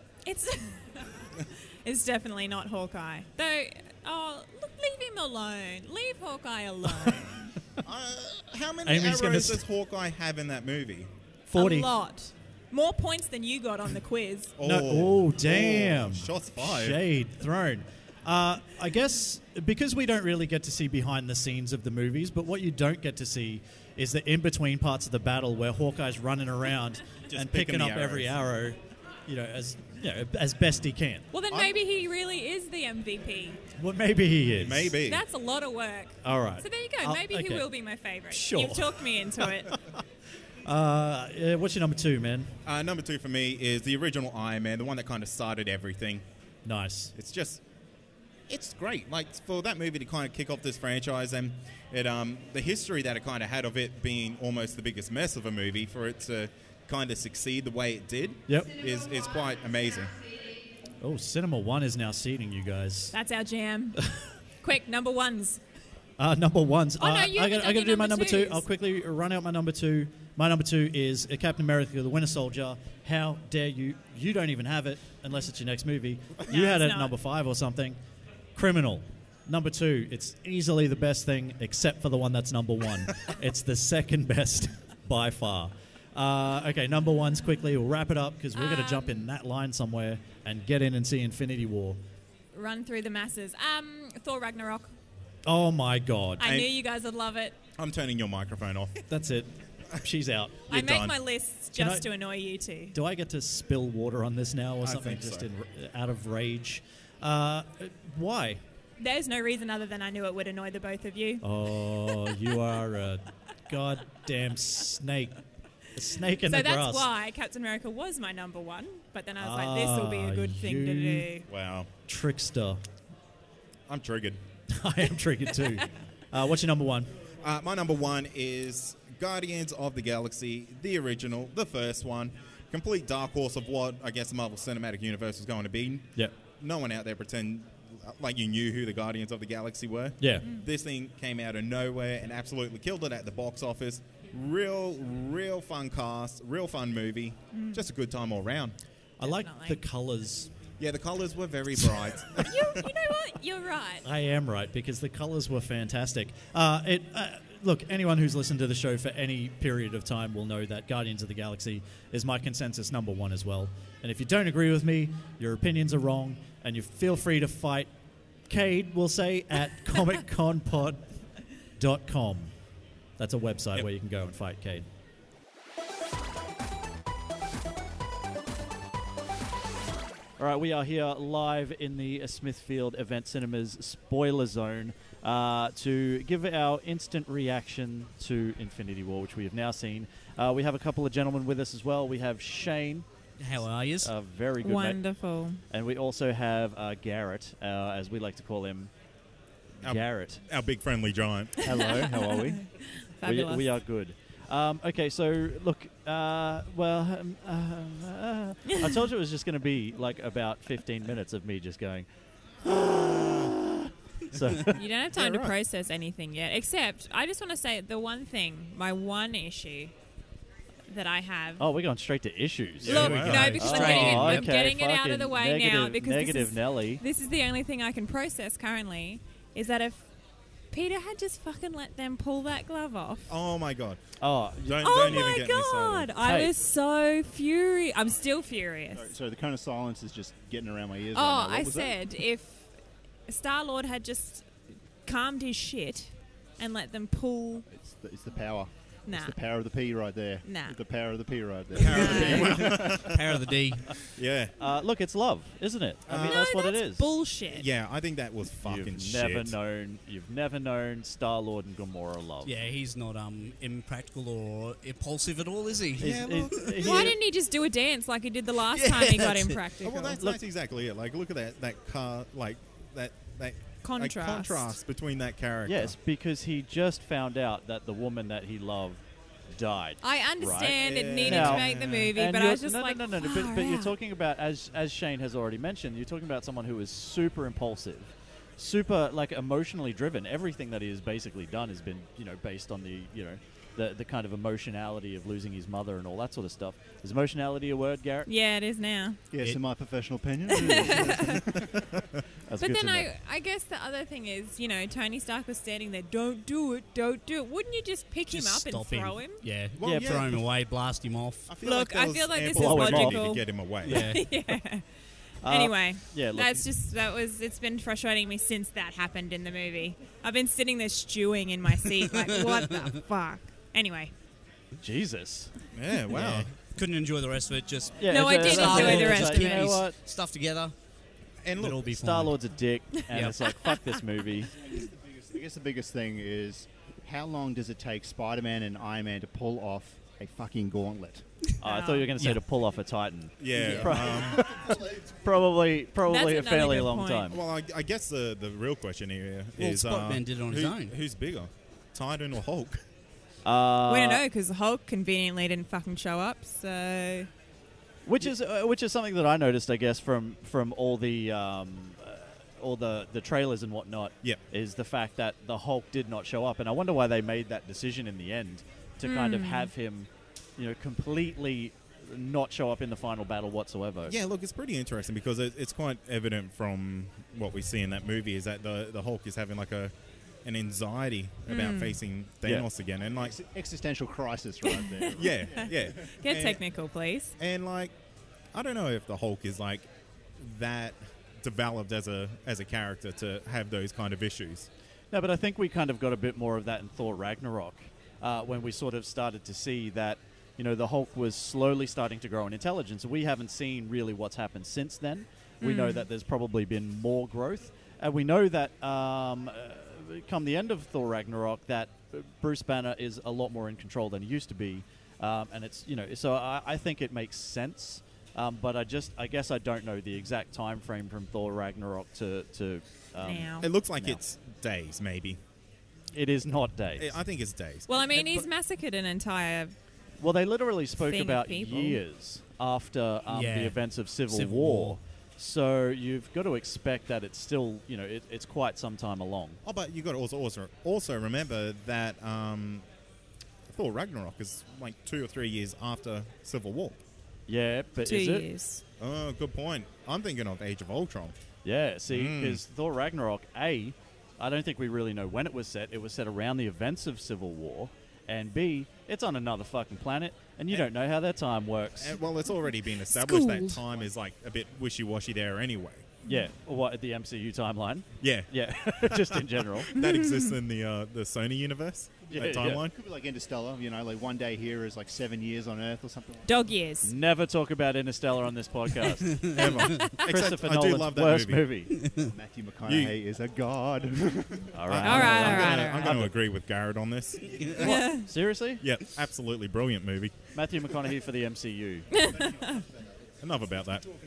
It's it's definitely not Hawkeye. Though, oh, look, leave him alone. Leave Hawkeye alone. Uh, how many Amy's gonna arrows st- does Hawkeye have in that movie? 40. A lot. More points than you got on the quiz. No, oh, damn. shots fired. Shade thrown. Uh, I guess because we don't really get to see behind the scenes of the movies, but what you don't get to see is the in between parts of the battle where Hawkeye's running around Just and picking picking the up every arrow, you know, as you know, as best he can. Well, then I'm- maybe he really is the MVP. Well, maybe he is. Maybe. That's a lot of work. All right. So there you go. Uh, Maybe okay. he will be my favorite. Sure. You've talked me into it. Uh, yeah, what's your number two, man? Uh, number two for me is the original Iron Man, the one that kind of started everything. Nice. It's just, it's great. Like for that movie to kind of kick off this franchise and it, um, the history that it kind of had of it being almost the biggest mess of a movie for it to kind of succeed the way it did. Yep. Is is quite amazing. Oh, Cinema One is now seating you guys. That's our jam. Quick, number ones. Uh, number ones. Oh, no, uh, you I haven't got to do my number number two. I'll quickly run out my number two. My number two is Captain America: The Winter Soldier. How dare you? You don't even have it unless it's your next movie. You had it at number five or something. Criminal. Number two. It's easily the best thing, except for the one that's number one. it's the second best by far. Uh, okay, number ones quickly. We'll wrap it up because we're going to jump Um, in that line somewhere and get in and see Infinity War. Run through the masses. Um, Thor Ragnarok. Oh my god. I Hey. knew you guys would love it. I'm turning your microphone off. That's it. She's out. I You're make done. my lists Can just I- to annoy you two. Do I get to spill water on this now or I something? think Just so. in, out of rage. Uh, why? There's no reason other than I knew it would annoy the both of you. Oh, you are a goddamn snake. A snake in so the that's why Captain America was my number one. But then I was like, this will be Ah, a good thing to do. Wow. Trickster. I'm triggered. I am triggered too. Uh, what's your number one? Uh, my number one is Guardians of the Galaxy, the original, the first one. Complete dark horse of what I guess the Marvel Cinematic Universe was going to be. Yep. No one out there pretend like you knew who the Guardians of the Galaxy were. Yeah. This thing came out of nowhere and absolutely killed it at the box office. Real, real fun cast, real fun movie. Just a good time all round. I like the colors. Yeah, the colors were very bright. you, you know what? You're right. I am right because the colors were fantastic. Uh, it uh, look anyone who's listened to the show for any period of time will know that Guardians of the Galaxy is my consensus number one as well. And if you don't agree with me, your opinions are wrong, and you feel free to fight. Cade will say at comicconpod.com. That's a website yep. where you can go and fight Cade. All right, we are here live in the Smithfield Event Cinemas spoiler zone uh, to give our instant reaction to Infinity War, which we have now seen. Uh, we have a couple of gentlemen with us as well. We have Shane. How are you? A uh, very good. Wonderful. Mate. And we also have uh, Garrett, uh, as we like to call him. Our, Garrett. Our big friendly giant. Hello, how are we? we? Fabulous. We are good. Um, okay, so look, uh, well, um, uh, uh, I told you it was just going to be like about 15 minutes of me just going. so You don't have time Yeah, to process anything yet. Except, I just want to say the one thing, my one issue that I have. Oh, we're going straight to issues. Yeah, Look, we go. no, because I'm Straight getting, it, in. I'm okay, getting it out of fucking the way negative, now because negative this is, Nelly. this is the only thing I can process currently. Is that if Peter had just fucking let them pull that glove off. Oh my god! Oh, Don't, Oh don't even my get god! started. I Hey. was so furious. I'm still furious. Sorry, sorry, the cone of silence is just getting around my ears. Oh, right now. What I was that? said if Star Lord had just calmed his shit and let them pull. It's the, it's the power. Nah. It's the power of the P right there. Nah. The power of the P right there. Power of the D. Yeah, uh, look, it's love, isn't it? I mean, no, that's what it that's is. bullshit. yeah. I think that was fucking You've shit. never known. You've never known Star Lord and Gamora love. Yeah, he's not um impractical or impulsive at all, is he? Yeah, he's- look. Why didn't he just do a dance like he did the last Yeah, time he got that's it. Oh, impractical? well, that's, Look- that's exactly it. Like, look at that that car, like that that like, Contrast. contrast between that character. Yes, because he just found out that the woman that he loved died. I understand Right. it needed Now- to make the movie, but I you're- was just no, like, no, no, no, no. far But, but you're out. talking about as as Shane has already mentioned, you're talking about someone who is super impulsive, super like emotionally driven. Everything that he has basically done has been, you know, based on the, you know, the the kind of emotionality of losing his mother and all that sort of stuff. Is emotionality a word, Garrett? Yeah, it is now. Yes, It- in my professional opinion. it is. That's But then. I, I guess the other thing is, you know, Tony Stark was standing there. Don't do it. Don't do it. Wouldn't you just pick Just him up and stop throw him? Yeah. Well, Yeah, yeah. Throw him away, blast him off. I feel Look, like there I was feel like this ample is opportunity logical. to get him away. Yeah. yeah. Uh, anyway, yeah, look, that's just that was. It's been frustrating me since that happened in the movie. I've been sitting there stewing in my seat, like, what the fuck? Anyway, Jesus. Yeah, wow. Yeah. Couldn't enjoy the rest of it. Just Yeah, No, I it's, did uh, enjoy the it's rest like, of You it. know what? stuff together. And It'll look, be fine. Star Lord's a dick, and Yep. it's like fuck this movie. I guess the biggest thing is how long does it take Spider-Man and Iron Man to pull off a fucking gauntlet? Uh, I thought you were going to say Yeah. to pull off a Titan. yeah. Yeah. Um, Probably, probably a another fairly good long point. time. well, I, I guess the the real question here Well, is uh, Spider-Man did it on his who- own. Who's bigger, Titan or Hulk? Uh, we don't know because Hulk conveniently didn't fucking show up. So Which is uh, which is something that I noticed, I guess, from from all the um, uh, all the the trailers and whatnot. Yep. is the fact that the Hulk did not show up, and I wonder why they made that decision in the end to kind of Hmm. have him, you know, completely not show up in the final battle whatsoever. Yeah, look, it's pretty interesting because it, it's quite evident from what we see in that movie is that the the Hulk is having like a an anxiety about facing Yeah. Thanos again, and like, Ex- existential crisis right there. yeah, yeah, get and, technical, please. and like, I don't know if the Hulk is like that developed as a as a character to have those kind of issues. No, but I think we kind of got a bit more of that in Thor Ragnarok uh, when we sort of started to see that, you know, the Hulk was slowly starting to grow in intelligence. We haven't seen really what's happened since then. We know that there's probably been more growth. And we know that um, uh, come the end of Thor Ragnarok, that uh, Bruce Banner is a lot more in control than he used to be. Um, and it's, you know, so I, I think it makes sense. Um, but I just, I guess I don't know the exact time frame from Thor Ragnarok to, to um, now. It looks like No. it's days, maybe. it is not days. I think it's days. Well, I mean, he's massacred an entire. Well, they literally spoke thing of about people. years after um, Yeah. the events of Civil, Civil War. War. So you've got to expect that it's still, you know, it, it's quite some time along. Oh, but you've got to also also also remember that um, Thor Ragnarok is like two or three years after Civil War. Yeah, but Two is it? years. Oh, good point. I'm thinking of Age of Ultron. Yeah, see, Mm. because Thor Ragnarok, A, I don't think we really know when it was set. It was set around the events of Civil War. And B, it's on another fucking planet, and you And- don't know how their time works. And, well, it's already been established that Schooled. time is like a bit wishy-washy there anyway. yeah, or what, the MCU timeline? Yeah, Yeah, just in general. that exists in the uh, the Sony universe. That timeline. Could be like Interstellar. You know, like one day here is like seven years on Earth or something. like Dog years. Never talk about Interstellar on this podcast. Ever. Except Christopher I do Nolan's love that worst movie. movie. Matthew McConaughey is a god. all I- right. All right, I'm all right, gonna, I'm going to agree with Garrett on this. Seriously? Yeah, absolutely brilliant movie. Matthew McConaughey for the MCU. Enough about that.